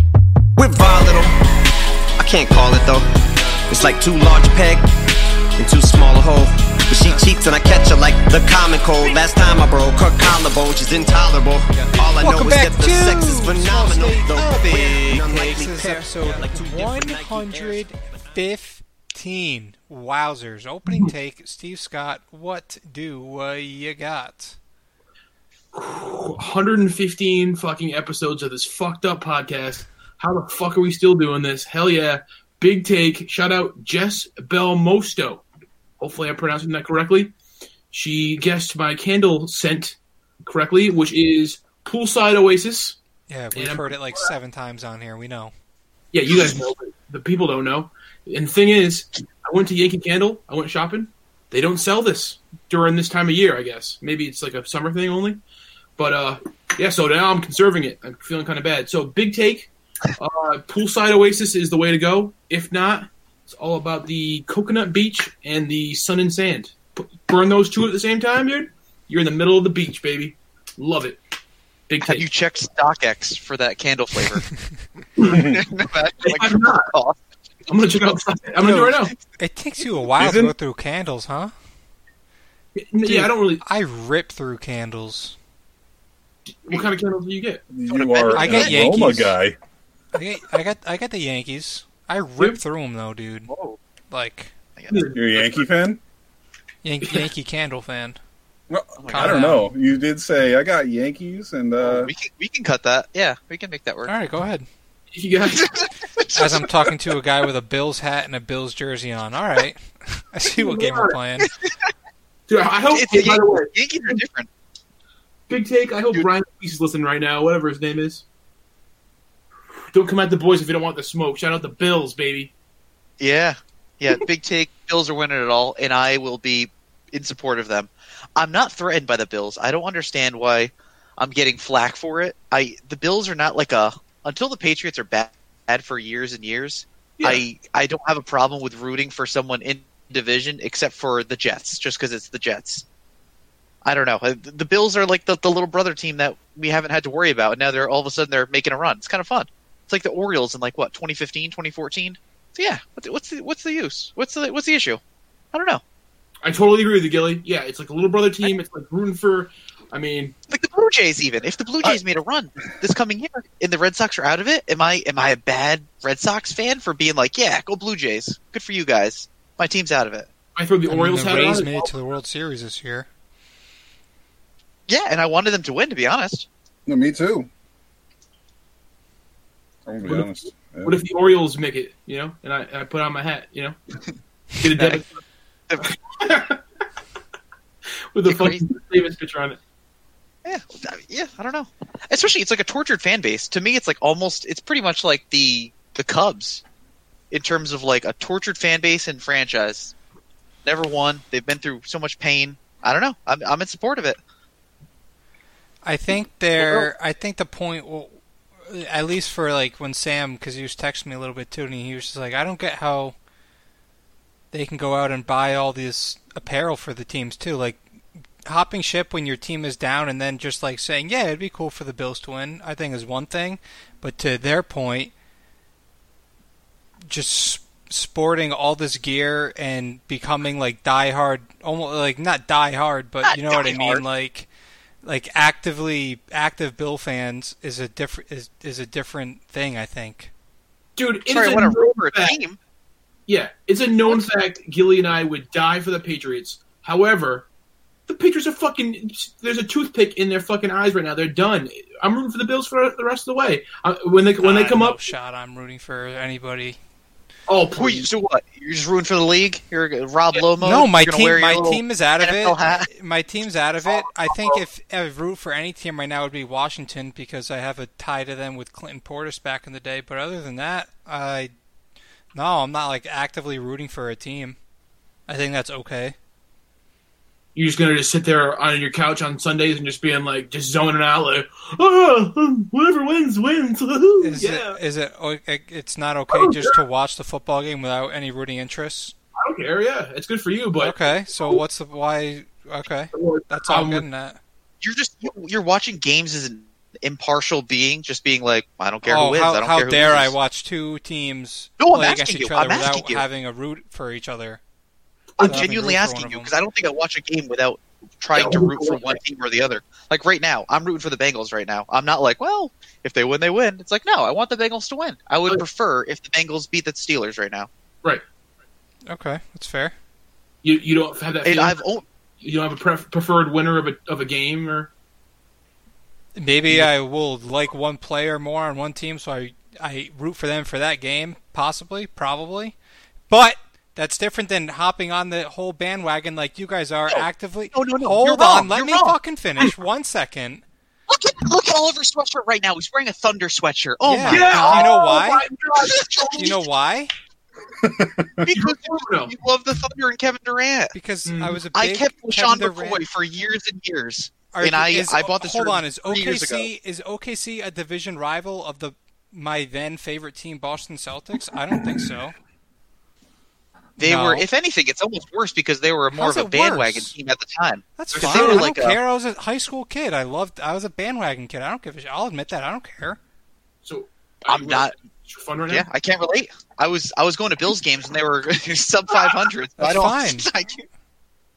We're volatile. I can't call it though. It's like too large a peg and too small a hole. But she cheats and I catch her like the common cold. Last time I broke her collarbone, she's intolerable. All I Welcome know is back that the sex is to phenomenal. Though Big we're an Takes. unlikely This is pair. episode Like two different Nike pairs. 115. Wowzers. Opening take, Steve Scott. What do uh, you got? 115 fucking episodes of this fucked up podcast. How the fuck are we still doing this? Hell yeah. Big take. Shout out Jess Belmosto. Hopefully I'm pronouncing that correctly. She guessed my candle scent correctly, which is Poolside Oasis. Yeah, we've Yeah. heard it like seven times on here. We know. Yeah, you guys know, but the people don't know. And the thing is, I went to Yankee Candle. I went shopping. They don't sell this during this time of year, I guess. Maybe it's like a summer thing only. But uh, yeah, so now I'm conserving it. I'm feeling kind of bad. So big take. Uh, poolside Oasis is the way to go. If not, it's all about the coconut beach and the sun and sand. P- burn those two at the same time, dude. You're in the middle of the beach, baby. Love it. Big Have take. you checked StockX for that candle flavor? I'm not. I'm gonna check out. I'm gonna do it right now. It takes you a while Isn't- to go through candles, huh? yeah, I don't really. I rip through candles. What kind of candles do you get? You are I I get an aroma Yankees. guy. I get, I got, I got the Yankees. I rip through them though, dude. Whoa. Like You're a Yankee fan? Yankee, Yankee candle fan. Well, Oh my Uh, I don't know. You did say I got Yankees and Oh, uh, we can we can cut that. Yeah, we can make that All work. right, go ahead. You got As I'm talking to a guy with a Bills hat and a Bills jersey on. All right, I see what game we're playing. Dude, I hope. It's hey, the by the way, Yankees. Yankees are different. big take. I hope Dude. Brian Reese is listening right now, whatever his name is. Don't come at the boys if you don't want the smoke. Shout out the Bills, baby. Yeah, yeah. Big take. Bills are winning it all, and I will be in support of them. I'm not threatened by the Bills. I don't understand why I'm getting flack for it. I the Bills are not like a until the Patriots are bad, bad for years and years. Yeah. I I don't have a problem with rooting for someone in division except for the Jets, just because it's the Jets. I don't know. Uh, th- The Bills are like the, the little brother team that we haven't had to worry about, and now they're all of a sudden they're making a run. It's kind of fun. It's like the Orioles in like what 2015, 2014. So yeah, what's what's the, what's the use? What's the what's the issue? I don't know. I totally agree with you, Gilly. Yeah, it's like a little brother team. It's like rooting for. I mean, Like the Blue Jays, even if the Blue Jays made a run this coming year and the Red Sox are out of it, am I am I a bad Red Sox fan for being like, yeah, go Blue Jays, good for you guys. My team's out of it. I throw the I mean, Orioles the hat Rays on. made it to the World Series this year. Yeah, and I wanted them to win, to be honest. no, me too. I'm What gonna be if- honest. What if the Orioles make it? You know, and I, and I put on my hat. You know, get a debit with a You're crazy. fucking Davis picture on it. Yeah, I- yeah, I don't know. Especially, it's like a tortured fan base. To me, it's like almost, it's pretty much like the the Cubs in terms of like a tortured fan base and franchise. Never won. They've been through so much pain. I don't know. I'm, I'm in support of it. I think there. I think the point, well, at least for like when Sam, because he was texting me a little bit too, and he was just like, "I don't get how they can go out and buy all this apparel for the teams too." Like hopping ship when your team is down, and then just like saying, "Yeah, it'd be cool for the Bills to win." I think is one thing, but to their point, just sporting all this gear and becoming like diehard, almost like not diehard, but Not you know what I mean, diehard. like like actively active Bill fans is a different is is a different thing. I think. Dude, it's Sorry, I a want to root for known a fact. team. Yeah, it's a known fact. Gilly and I would die for the Patriots. However, the Patriots are fucking. There's a toothpick in their fucking eyes right now. They're done. I'm rooting for the Bills for the rest of the way. I, when they when they Uh, come no up, shot. I'm rooting for anybody. oh Wait, please! so what? You're just rooting for the league? You're a Rob Lomo? No, my You're gonna wear team. your My little team is out of NFL hat? it. My team's out of it. I think if I root for any team right now it would be Washington because I have a tie to them with Clinton Portis back in the day. But other than that, I no, I'm not like actively rooting for a team. I think that's okay. You're just gonna just sit there on your couch on Sundays and just being like just zoning out like, oh, um, whoever wins wins. Woohoo, Is yeah, it is it o- it- it's not okay Oh, just to watch the football game without any rooting interest? I don't care. Yeah, it's good for you, but Okay, so what's the why? Okay, that's all I'm Um, getting at. You're just you're watching games as an impartial being, just being like, I don't care who Oh, wins. I how, don't how care who dare I loses. watch two teams No, I'm play asking against you. each other I'm asking without you. having a root for each other? I'm I'll genuinely root for asking one of you them. because I don't think I watch a game without trying Yeah, to I'll root for root for one one team or the other. Like right now, I'm rooting for the Bengals right now. I'm not like, well, if they win, they win. It's like, no, I want the Bengals to win. I would Okay. prefer if the Bengals beat the Steelers right now. Okay, that's fair. you you don't have that. And feeling? I've o- you don't have a pref- preferred winner of a of a game or Maybe I will like one player more on one team, so I I root for them for that game, possibly, probably. But that's different than hopping on the whole bandwagon like you guys are actively. No, no, no, Hold you're on, wrong, let you're me wrong. fucking finish one second. look at look at Oliver's sweatshirt right now. He's wearing a Thunder sweatshirt. Oh Yeah. my god! You know Oh, why? my God. You know why? because No. you, you love the Thunder and Kevin Durant. Because Mm. I was a big I kept Kevin Sean Durant- McCoy for years and years, Are- and I is- I bought this. Hold shirt on, is three years ago. OKC is OKC a division rival of the my then favorite team, Boston Celtics? I don't think so. They No. were, if anything, it's almost worse because they were more How's of a it bandwagon worse? team at the time. That's Because fine. they were I like uh, don't a- care. I was a high school kid. I loved. I was a bandwagon kid. I don't give a shit. I'll admit that. I don't care. So I'm are you- not- is your Fun right Yeah, now. I can't relate. I was I was going to Bills games and they were sub 500. so I That's don't. fine. I can't-